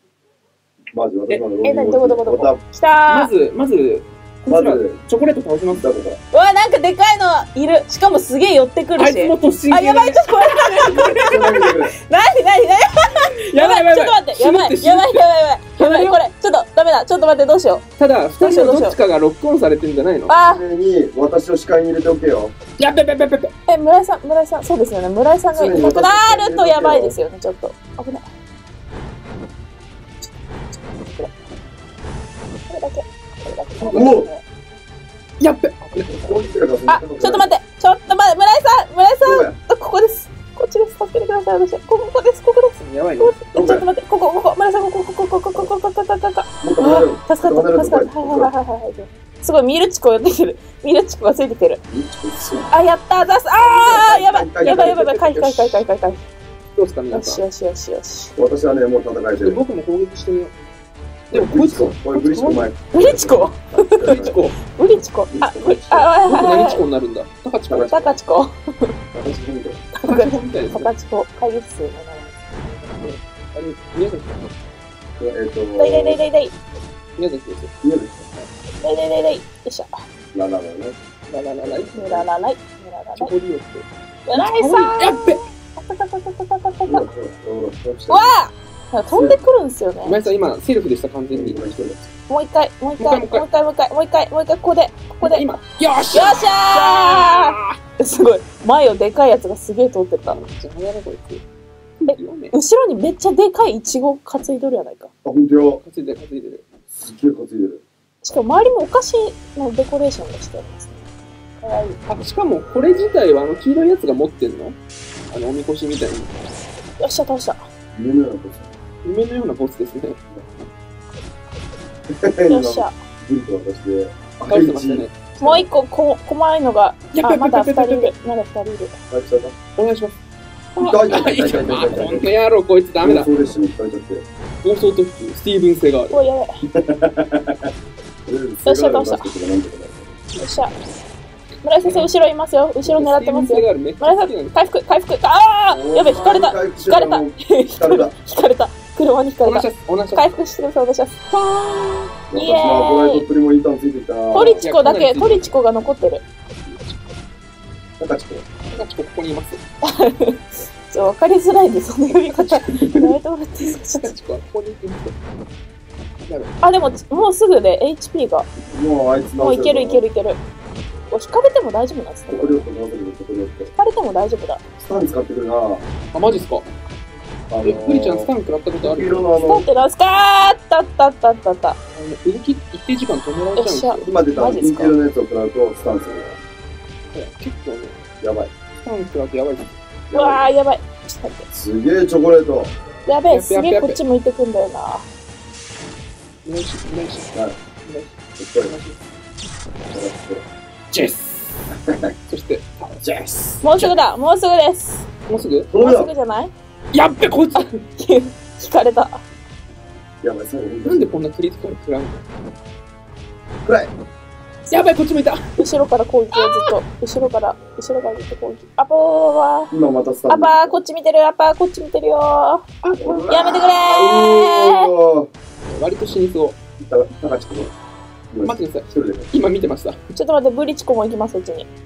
マジ、私のロえ、何？どこどこどこ？ま来たまず、まず、まず、チョコレート倒しますた、だから。ー。うわ、なんかでかいのいる。しかもすげえ寄ってくるし。あいつも突進あ、やばい、ちょっと待って。なになになにやばいやばいちょっと待って。やばい、やばい、やばい、やばい。やばい、これ。ちょっとダメだ。ちょっと待って、どうしよう。ただ、二人のどっちかがロックオンされてんじゃないの？あ常に私を視界に入れておけよ。やっべべべべべ。ー、え、村井さん、村井さん、そうですよね。村井さんがいなくなるとやばいですよね、ちょっと。危ない。おうやっべ。あ、ちょっと待って。ちょっと待って。村井さん、村井さん。どこや？ここです。こっちです。助けてください、私。ここ、です、ここです。やばいねちょっと待って。ここ、ここ、村井さん、ここ、ここ、ここ、ここ、ここ、ここ、ここ。助かった、助かった。はいはいはいはい。すごい、ミルチコ寄ってる。ミルチコがついてきてる。あ、やったー、出す。あー、やばい。やばい、やばい、やばい。回避、回避、回避、回避、回避。どうですか、皆よしさん。よしよしよし。私はね、もう戦えてる。僕も攻撃してみよう。でも、こいつか。これブリッジコ前。ブリチコ？ブリチコ。ブリチコ。あ、ブリ、あ、はい僕何チ。コになるんだ。タカチコ。タカチコ。私見て。タカチコみたいですね。タカチコ。会議室の名あれ、宮崎えっと、前。でいでいでいでいでい。宮崎ですよ。家ですかでいでいでいでい。よいしょ。なななね。ラララライ。ムララライ。ムララライ。チョコリオって。村井さんやっべタカタカタカタカタカほらほらほらうわあ飛んでくるんですよね。今井さん、今、セルフでした、完全に。もう一回、もう一回、もう一もう一回、もう一回、もう一回、もう一回、ここで、ここで。よ今、よっしっしゃーすごい。前をでかいやつがすげえ通ってた。じゃあ、やばいこいつ。え後ろにめっちゃでかいイチゴ担いどるやないか。あ、ほんとよ。担いでる、担いでる。すっげえ担いでる。しかも周りもお菓子のデコレーションがしてありますね。かわいい。あ、しかも、これ自体は、あの、黄色いやつが持ってんの？あの、おみこしみたいに。よっしゃ、倒した。夢のこ夢のようなボスですね。と。よっしゃ。ブリと私で。倒してましたね。もう一個こ、細いのが、あ、まだ二人いる。まだ二人いる。お願いします。あ、この野郎、こいつダメだ。そうですし、聞かれちゃって。暴走特急、スティーブン・セガール。おい、やべえ。よっしゃ倒したよっしゃ。村井先生、後ろいますよ。後ろ狙ってますよ。村井さん、好きなんです。回復、回復。ああやべえ、引かれた。引かれた。引かれた。引かれた。車に引かれ回復してください、お願いします。イエ私のアポライーイトプリもインターンついてきたな。トリチコだけ、トリチコが残ってる。タカチコ。す。ここにいます。ちょ、わかりづらいんで、その呼び方。やめてもらっていいですあ、でも、もうすぐで HP が。もうあいつもういけるいけるいける。引かれても大丈夫なんですね。トコリオット直せるトコリオット。引かれても大丈夫だ。スタン使ってくるな。あ、マジっすか？あのえ、ブリちゃんスタン食らったことある？のあスタンのってなんすかあったあったあったあったあった。あの動き一定時間止められちゃうんですよ。今出たピンク色のやつを食らうとスタンする。結構ね、やばい。スタン食らうとやばいです。うわー、やばい。ちょっと待っすげえチョコレート。て。やべえ、すげえこっち向いてくんだよな。し、し、いはい。し。ェスそして、ジェスもうすぐだ、もうすぐです。もうすぐ？もうすぐじゃない？やっべ、こいつ引かれた。やばい、最後。なんでこんなクリティカル食らうの？くらい。やばい、こっち向いた。後ろから攻撃をずっと、後ろから、後ろからずっと攻撃。アポー今またスタートアパーこっち見てる、アパーこっち見てるよやめてくれー割と死にそう。た高知君待ってください。今見てました。ちょっと待って、ブリチコも行きます、そっちに。